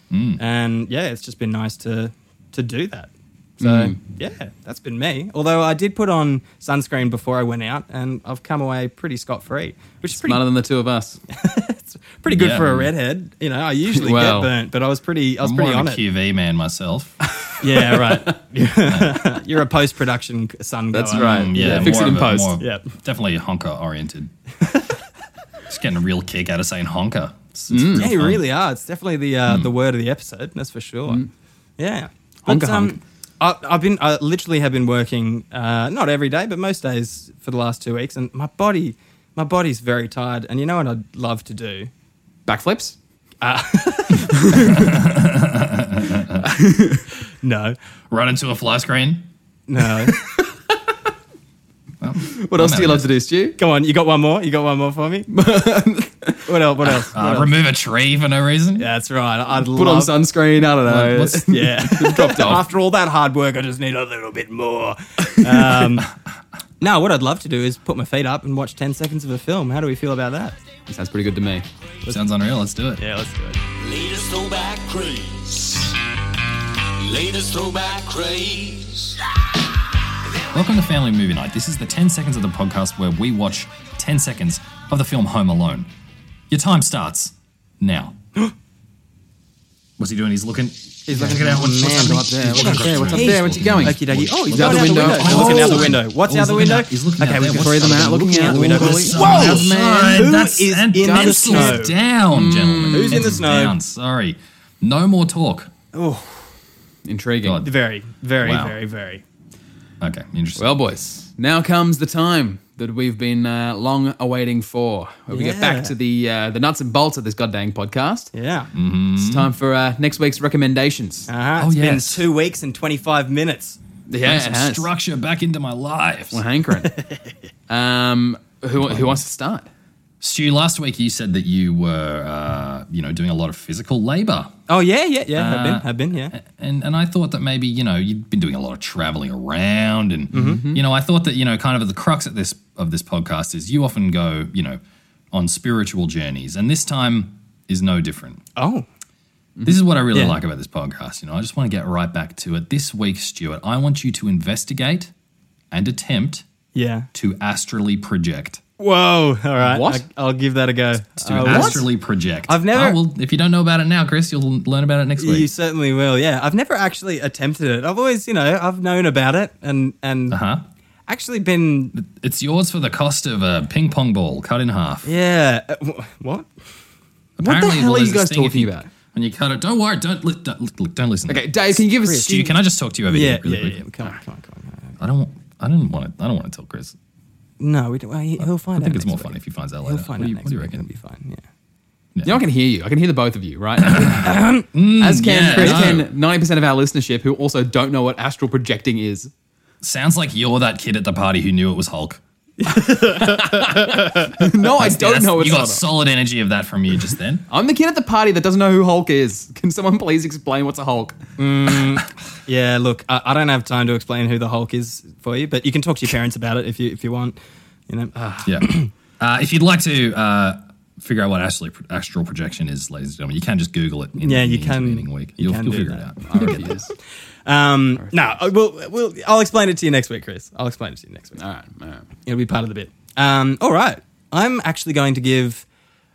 Mm. And yeah, it's just been nice to to do that. So Mm. yeah, that's been me. Although I did put on sunscreen before I went out, and I've come away pretty scot free, which is pretty smarter than the two of us pretty good Yeah. for a redhead. You know, I usually Well. get burnt, but I was pretty I was I'm pretty more of on a it. QV man myself. Yeah, right. You're a post production sun. That's goer. right. Um, Yeah, yeah, fix it more in of a- post. more of- Yeah. definitely honker oriented. just getting a real kick out of saying honker. It's, it's Yeah, real you fun. really are. It's definitely the uh, the word of the episode. That's for sure. Yeah. But, Honka honk. um, I, I've been I literally have been working uh, not every day, but most days for the last two weeks, and my body my body's very tired. And you know what I'd love to do? backflips No, Run into a fly screen. no. what else I'm do you out love to do Stu Come on, you got one more. You got one more for me. what else? What else? What Uh, else? remove a tree for no reason. Yeah, that's right. I'd put on love. sunscreen I don't know What's- yeah, dropped off. After all that hard work, I just need a little bit more. Um, no, what I'd love to do is put my feet up and watch 10 seconds of a film. How do we feel about that? sounds pretty good to me Sounds unreal. Let's do it. Yeah, let's do it. Latest throwback craze. Latest throwback craze. Welcome to Family Movie Night. This is the 10 seconds of the podcast where we watch 10 seconds of the film Home Alone. Your time starts now. What's he doing? He's looking. He's looking- looking out. What's, Man, what's what's up happening? there? He's What's looking up there? across What's the up room. there? Where's he going? Okie dokie. Oh, he's Look out out the window. He's looking out the Oh. window. What's Oh, out the he's looking window? out- he's looking okay, out we there. can What's throw them happening? out. Looking, out the window. Whoa, Whoa! man. Who That's is and in the pencils snow? Hmm. down, gentlemen. Who's in the Pencils snow? Down. Sorry. No more talk. intriguing God. Very, very, Wow. very, very. Okay, interesting. Well, boys, now comes the time that we've been uh, long awaiting for. Where we get back Yeah. to the uh, the nuts and bolts of this goddamn podcast. Yeah. It's time for uh, next week's recommendations. Uh-huh. Oh, It's yes. been two weeks and 25 minutes. yeah, Bring some structure back into my life. We're hankering. um, who who wants to start? Stu, last week you said that you were, uh, you know, doing a lot of physical labor. Oh, yeah, yeah, yeah. I've Uh, been, I've been, yeah. and and I thought that maybe you know you'd been doing a lot of traveling around, and Mm-hmm. you know I thought that you know kind of the crux of this of this podcast is you often go you know on spiritual journeys, and this time is no different. Oh, This is what I really Yeah. like about this podcast. You know, I just want to get right back to it. This week, Stuart, I want you to investigate and attempt yeah. to astrally project. Whoa! All right, What? I, will give that a go. To Uh, astrally project. I've never- Oh, well, if you don't know about it now, Chris, you'll learn about it next You week. certainly will. Yeah, I've never actually attempted it. I've always, you know, I've known about it and and Uh huh. actually been. It's yours for the cost of a ping pong ball cut in half. Yeah. uh, wh- What? What the Apparently, hell well, are you there's this guys thing if talking you- about? When you cut it, don't worry. Don't li- don't, look, don't listen. Okay, Dave, can you give us Stu, can I just talk to you over Yeah. here Yeah. really yeah, quick? Come on. Come on. Come on. I don't. I didn't want to. I don't want to tell Chris. No, we don't, well, he- he'll I find out. think it's more next fun week. if he finds out later. He'll find what, out do you, next what do you week. It'll reckon? be fine. Yeah. You know, I can hear you. I can hear the both of you, right? Mm, As can yeah, Chris, no. can ninety percent of our listenership who also don't know what astral projecting is. Sounds like you're that kid at the party who knew it was Hulk. No, I don't That's- know what's You got going solid energy of that from you just then. I'm the kid at the party that doesn't know who Hulk is. Can someone please explain what's a Hulk? Yeah, look, I, I don't have time to explain who the Hulk is for you, but you can talk to your parents about it if you if you want. You know, Yeah. Uh, if you'd like to uh, figure out what astral, astral projection is, ladies and gentlemen, you can just Google it. In Yeah, the you meeting can- meeting Week. you You'll, can you'll do figure that. it out. I refuse. um, no, I- we'll, we'll, I'll explain it to you next week, Chris. I'll explain it to you next week. all right, all right. It'll be part of the bit. Um, all right, I'm actually going to give.